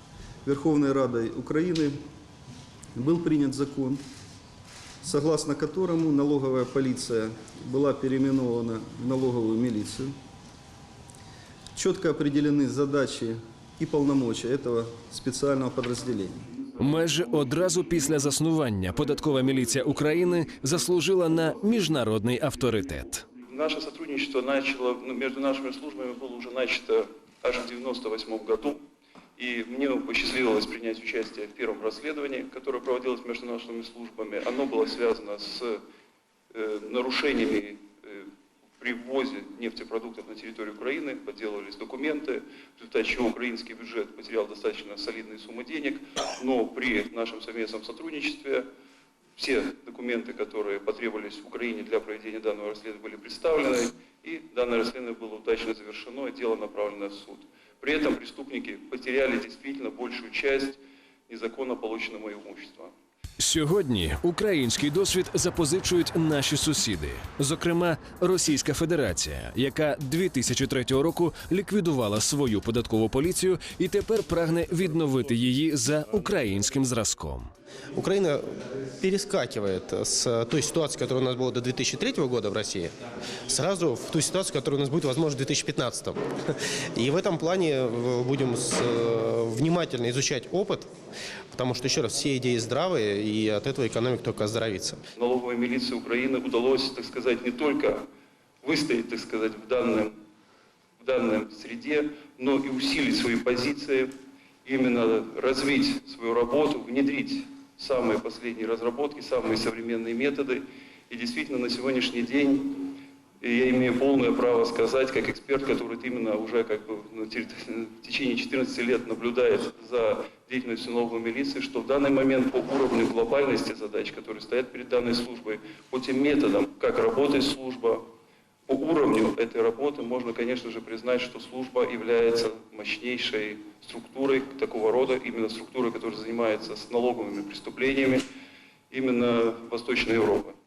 Верховной Радой Украины был принят закон, согласно которому налоговая полиция была переименована в налоговую милицию. Четко определены задачи и полномочия этого специального подразделения. Майже одразу після заснування податкова міліція України заслужила на міжнародний авторитет. Наше сотрудничество начало ну, між нашими службами було вже начато аж в 98 году. И мне посчастливилось принять участие в первом расследовании, которое проводилось между нашими службами. Оно было связано с э, нарушениями при ввозе нефтепродуктов на территорию Украины. Подделывались документы, в результате чего украинский бюджет потерял достаточно солидные суммы денег. Но при нашем совместном сотрудничестве все документы, которые потребовались Украине для проведения данного расследования, были представлены, и данное расследование было удачно завершено, и дело направлено в суд. При этом преступники потеряли действительно большую часть незаконно полученного имущества. Сьогодні український досвід запозичують наші сусіди, зокрема Російська Федерація, яка 2003 року ліквідувала свою податкову поліцію і тепер прагне відновити її за українським зразком. Украина перескакивает с той ситуации, которая у нас была до 2003 года в России, сразу в ту ситуацию, которая у нас будет, возможно, в 2015. И в этом плане э, будем э, внимательно изучать опыт, потому что, еще раз, все идеи здравые, и от этого экономика только оздоровится. Налоговой милиции Украины удалось, так сказать, не только выстоять, так сказать, в данном, в данной среде, но и усилить свои позиции, именно развить свою работу, внедрить самые последние разработки, самые современные методы. И действительно на сегодняшний день я имею полное право сказать, как эксперт, который именно уже как бы терри- в течение 14 лет наблюдает за деятельностью налоговой милиции, что в данный момент по уровню глобальности задач, которые стоят перед данной службой, по тем методам, как работает служба, по уровню этой работы можно, конечно же, признать, что служба является мощнейшей структурой такого рода, именно структурой, которая занимается с налоговыми преступлениями именно Восточной Европы.